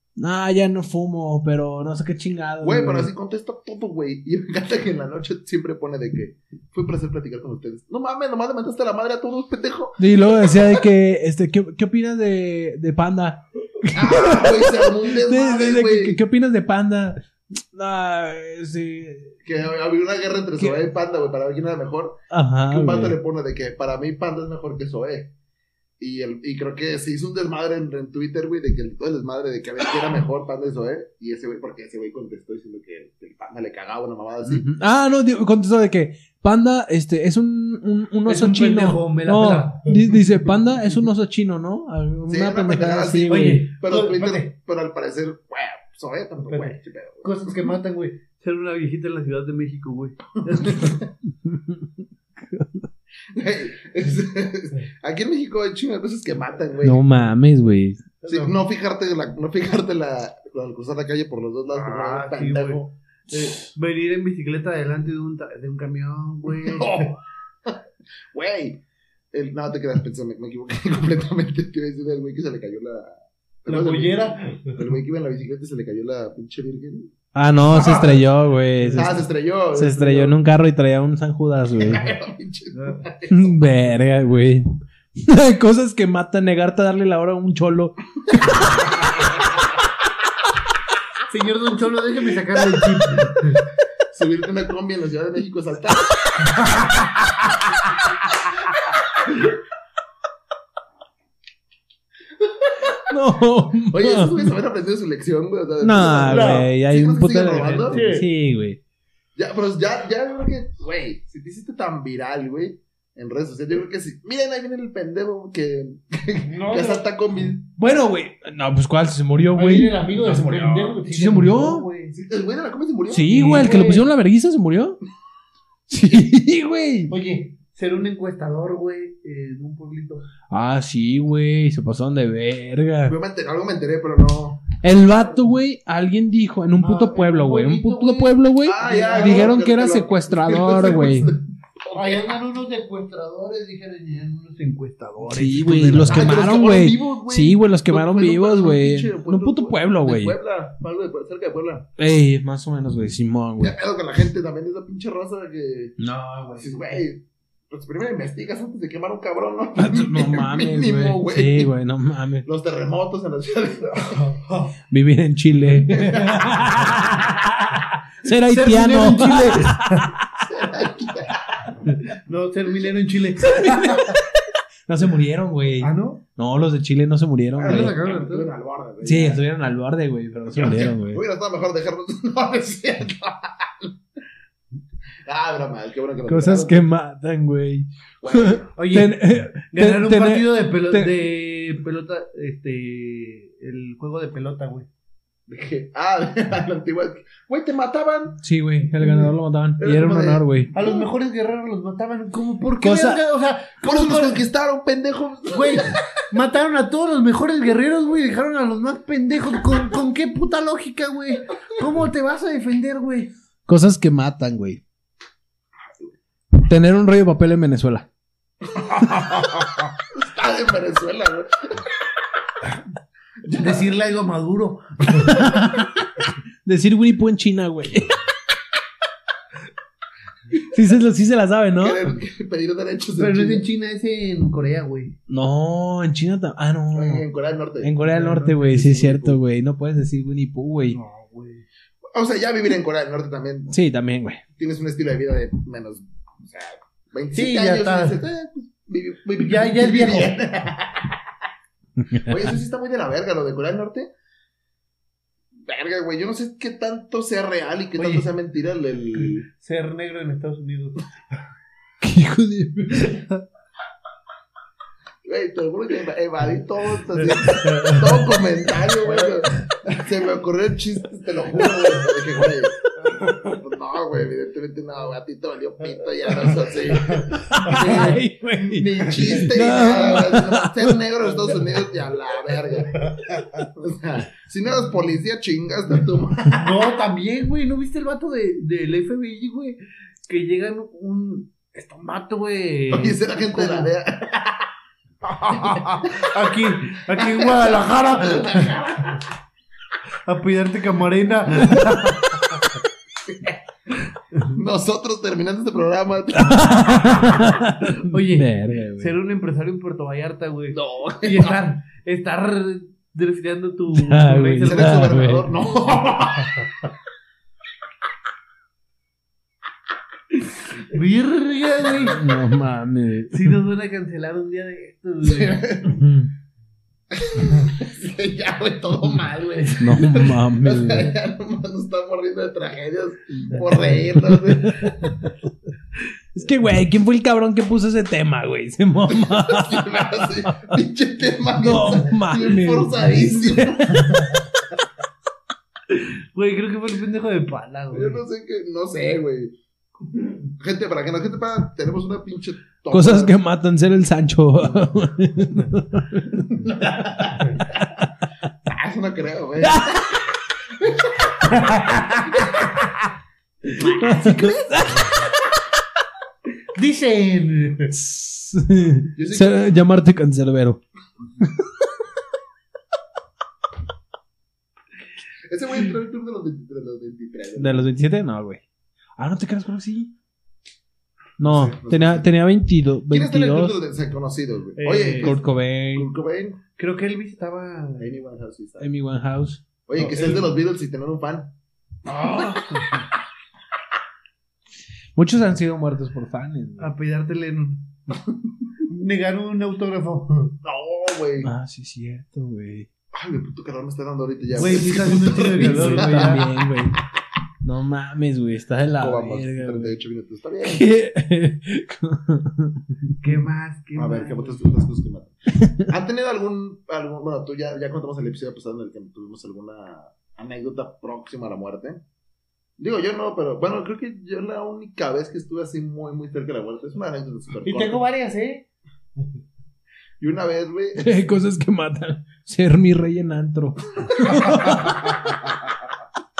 Ah, ya no fumo, pero no sé qué chingado. Güey, pero así contesta todo, güey. Y me encanta que en la noche siempre pone de que fue un placer platicar con ustedes. No mames, nomás le mandaste la madre a todos, pendejo. Y luego decía de que, este, ¿qué, qué opinas de, de Panda? Ah, güey, se armó un De- de- desmadre, de- güey. ¿qué, qué opinas de Panda? Ah, sí. Que había una guerra entre ¿Qué? Zoé y Panda, güey, para ver quién era mejor. Ajá. que un Panda güey. le pone de que para mí Panda es mejor que Zoé. Y, el, y creo que se hizo un desmadre en, en Twitter, güey, de que el, todo el desmadre de que a ver quién era mejor Panda y Zoé. Y ese güey, porque ese güey contestó diciendo que el Panda le cagaba una mamada así. Ujú. Ah, no, digo, contestó de que Panda este, es un, un, un Es oso un chino. pendejo, me la no, pela. di- dice Panda es un oso chino, ¿no? Ah, Sí, Una una pendejada pendejada así, así, güey. Oye, Pero, no, Twitter- espérate. pero al parecer, güey, Zoé tampoco, güey, Espérate. qué pedo, güey. Cosas que matan, güey. Ser una viejita en la Ciudad de México, güey. Güey, es- Aquí en México hay chingo de cosas que matan, güey. No mames, güey. Sí, no. fijarte, la, no fijarte la, al cruzar la calle por los dos lados, Ah, porque sí, eres güey. Eh, venir en bicicleta delante de un, ta- de un camión, güey. No. Güey. El, no, te quedas pensando, me, me equivoqué completamente. Te iba a decir del güey que se le cayó la. La mollera. El güey que iba en la bicicleta y se le cayó la pinche virgen. Ah, no, se estrelló, güey. Se, ah, se estrelló. se estrelló en un carro y traía un San Judas, güey. Pinche- Verga, güey. Cosas que matan, negarte a darle la hora a un cholo. Ah, Señor Don Cholo, déjeme sacarle el chip. Subirte a una combi en la Ciudad de México, saltar. No. Oye, esos güeyes haber aprendido su lección, güey. o sea, No, no. güey. Hay ¿Sí un crees que siguen puto. robando? Sí. Sí, güey. Ya, pero ya, ya yo creo que, güey, si te hiciste tan viral, güey, en redes sociales, yo creo que sí. Miren, ahí viene el pendejo que, No, que salta combi. Bueno, güey. No, pues cuál se murió, Ahí güey. el amigo de se murió. pendejo. ¿Sí se murió? güey. Sí, El güey de la combi se murió. Sí, güey, el que le güey. pusieron la verguiza se murió. Sí, güey. Oye, ser un encuestador, güey, eh, en un pueblito. Ah, sí, güey, se pasaron de verga. Yo me enteré- algo me enteré, pero no. El vato, güey, alguien dijo en un puto Ah, pueblo, güey, en un pueblito, puto güey. pueblo, güey. Ah, ya, dijeron no, que era lo- secuestrador, güey. Ahí andan unos encuestadores, dijeron, y eran unos encuestadores. Sí, güey, los Ay, pero los quemaron, güey. Sí, güey, los quemaron Fue en un vivos, pueblo, güey. pinche En un puto pueblo, de güey. Puebla, algo de Puebla, cerca de Puebla. Ey, más o menos, güey, Simón, Qué güey. pedo con la gente también, esa pinche raza que. No, Dices, güey. Pues primero investigas antes de quemar a un cabrón, ¿no? Ah, No mames, Mínimo, güey. Sí, güey, no mames. Los terremotos en la ciudad. Vivir en Chile. Ser minero en haitiano. Chile. no, ser minero en Chile. No se murieron, güey. ah, ¿no? No, los de Chile no se murieron, Ah, güey. no, sacaron la- Estuvieron al borde, güey. Sí, estuvieron al borde, güey, pero no se murieron, güey. Hubiera estado mejor dejarlos. No, es cierto. Ah, broma, qué bueno que lo Cosas que matan, güey. Oye, Ten- eh, ganar un ten- partido de, pelo- ten- de pelota, este, el juego de pelota, güey. que. Ah, la antigua. Güey, te mataban. Sí, güey, el ganador lo mataban. Y era un honor, güey. A los mejores guerreros los mataban como por qué, Cosa- verga? o sea, Por eso nos conquistaron, pendejos. güey, mataron a todos los mejores guerreros, güey, dejaron a los más pendejos. ¿Con, con qué puta lógica, güey? ¿Cómo te vas a defender, güey? Cosas que matan, güey. Tener un rollo de papel en Venezuela. Está en Venezuela, güey. Decirle algo a Maduro. Decir Winnie Pooh en China, güey. sí, se, lo- sí se la sabe, ¿no? Querer que- pedir derechos Pero no es China. en China, es en Corea, güey. No, en China también. Ah, no. Ay, En Corea del Norte. En Corea del Norte, güey, sí es cierto, güey. No puedes decir Winnie Pooh, güey. No, güey. O sea, ya vivir en Corea del Norte también. Sí, también, güey. Tienes un estilo de vida de menos. O sea, 25 Sí, ya años. está. y dices, "Eh, pues, viví- viví- Ya- ya es viví viejo". bien". Oye, eso sí está muy de la verga, lo de Corea del Norte. Verga, güey. Yo no sé qué tanto sea real y qué Oye. tanto sea mentira el. el- Ser negro en Estados Unidos. Hijo de- Güey, te lo juro que ev- evadí todo, así, todo comentario, güey. Se me ocurrió el chiste, te lo juro, güey. Dije, güey. pues No, güey, evidentemente no, güey, a ti te valió pito, ya no es así. Ay, güey. Ni chiste, No. ni nada. güey. Nomás Ser negro en Estados Unidos y a la verga. O sea, si no eres policía, chingaste a tu madre. No, también, güey. ¿No viste el vato de, del FBI, güey? Que llega en un. Está un vato, güey. Y esa era gente de la DEA. Aquí, aquí en Guadalajara. A pidarte camarena. Nosotros terminando este programa. Oye, Verga, güey. Ser un empresario en Puerto Vallarta, güey. No, Y estar. Estar. Desfilando tu. Ah, tu güey. raíz ser del- el Ah, gobernador, no. Virga, güey. No mames. Sí, nos van a cancelar un día de estos, güey. ya, güey, todo mal, güey. No mames. O sea, güey. ya nomás nos estamos riendo de tragedias por reírnos, güey. Es que, güey, ¿quién fue el cabrón que puso ese tema, güey? Se mamá. Así, Pinche tema. No bien- mames. bien forzadísimo. Güey, creo que fue el pendejo de pala, güey. Yo no sé qué, no sé, güey. Gente, para que no, gente, para, tenemos una pinche. toma. Cosas que matan, ser el Sancho. Ah, eso no creo, güey. Dicen. Yo sí Ser- llamarte cancerbero. Ese güey entró en el club de los 23. De los ¿De 23 los 27? No, güey. Ah, no te creas, creo que sí. No, No sé, no tenía, sé. tenía 22. ¿Quién está en el club de 22 los desconocidos, güey? Eh, Oye, Kurt Kurt Cobain, Cobain, Creo que él visitaba. Amy Winehouse, sí está. Amy Winehouse. Oye, No, que él- seas de los Beatles y tener un fan. Muchos han sido muertos por fans. güey. A pidarte Lennon. Negar un autógrafo. No, güey. Ah, sí, cierto, güey. Ay, mi puto calor me está dando ahorita ya. Güey, sí está haciendo un chingo de Sí, güey, calor, güey. ya. también, güey. No mames, güey. Está de la Vamos, verga, güey. 38 minutos, está bien. ¿Qué? ¿Qué más? ¿Qué A más? ver, ¿qué otras otras cosas que matan? ¿Han tenido algún, algún bueno, tú ya, ya contamos el episodio pasado en el que tuvimos alguna anécdota próxima a la muerte? Digo, yo no, pero bueno, creo que yo la única vez que estuve así muy, muy cerca de la muerte es una anécdota súper Y corta. tengo varias, ¿eh? Y una vez, güey, Hay cosas que matan. Ser mi rey en antro.